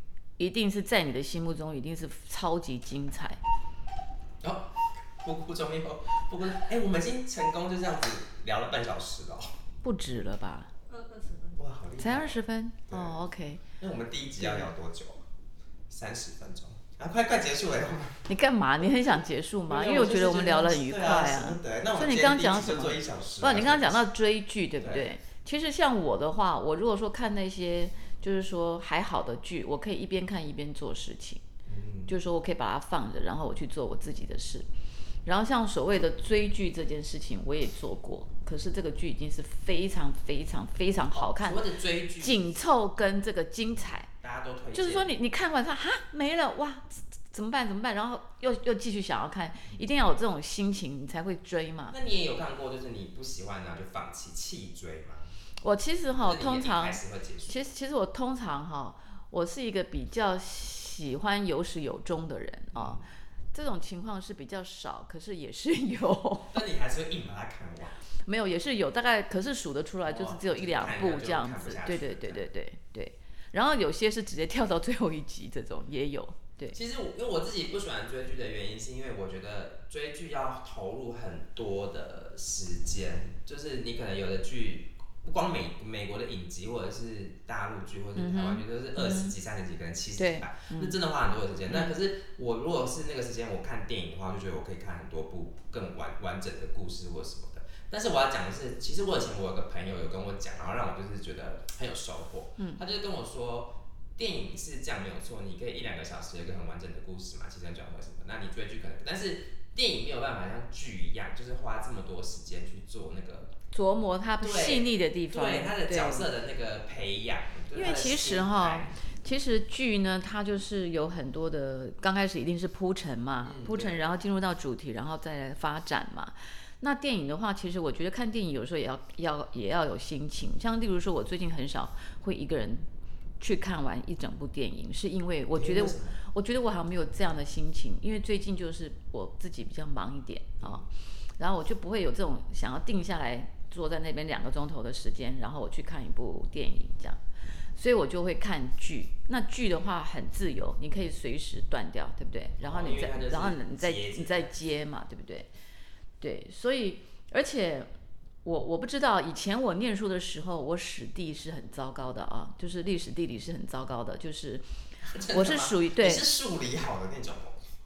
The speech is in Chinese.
一定是在你的心目中一定是超级精彩。然后哦不哭中又不哭，哎、我们已经成功就这样子聊了半小时了哦，不止了吧？二二十分，哇，好厉才害！二十分对哦，OK。那我们第一集要聊多久啊？三十分钟。啊，快快结束了！你干嘛？你很想结束吗？因为我觉得我们聊得很愉快啊啊。。对那我所们以你今刚天第一集讲什就做么一小时不，啊。你刚刚讲到追剧，对不对对？其实像我的话，我如果说看那些就是说还好的剧，我可以一边看一边做事情。嗯，就是说我可以把它放着，然后我去做我自己的事。然后像所谓的追剧这件事情，我也做过，可是这个剧已经是非常非常非常好看所，谓的哦追剧，紧凑跟这个精彩，大家都推荐。就是说你你看完它哈没了哇，怎么办怎么办？然后又又继续想要看，一定要有这种心情，你才会追嘛。那你也有看过，就是你不喜欢然后就放弃弃追吗？我其实哈，就是你通一常开始会结束，其实其实我通常哈，我是一个比较喜欢有始有终的人啊、嗯这种情况是比较少，可是也是有。 但你还是会硬把它看完。没有，也是有，大概可是数得出来，就是哇只有一两部这样就子是看。一对眼就看不对对下去对对对。然后有些是直接跳到最后一集，这种也有。对，其实我因为我自己不喜欢追剧的原因，是因为我觉得追剧要投入很多的时间，就是你可能有的剧。不光美美国的影集，或者是大陆剧，或者是台湾剧，都是二十几、三十几，可能七十嗯对几百，那真的花很多的时间。那嗯可是我如果是那个时间我看电影的话，我就觉得我可以看很多部更完完整的故事或什么的。但是我要讲的是，其实我以前我有个朋友有跟我讲，然后让我就是觉得很有收获。嗯，他就跟我说，电影是这样没有错，你可以一两个小时有一个很完整的故事嘛，起承转合什么的。那你追剧可能，但是电影没有办法像剧一样，就是花这么多时间去做那个琢磨它对细腻的地方。对他的角色的那个培养。对因为他的其实心哈态其实剧呢，它就是有很多的，刚开始一定是铺陈嘛，嗯铺陈，然后进入到主题，然后再来发展嘛。那电影的话，其实我觉得看电影有时候也要要也要有心情，像例如说，我最近很少会一个人去看完一整部电影，是因为我觉得为什么我觉得我好像没有这样的心情，因为最近就是我自己比较忙一点啊、然后我就不会有这种想要定下来坐在那边两个钟头的时间，然后我去看一部电影这样，所以我就会看剧。那剧的话很自由，你可以随时断掉，对不对？然后哦你因为再，它就是然后你再接着你再接嘛，对不对？对，所以而且我我不知道，以前我念书的时候，我史地是很糟糕的啊，就是历史地理是很糟糕的，就是 真的我是吗属于你对，是数理好的那种哦。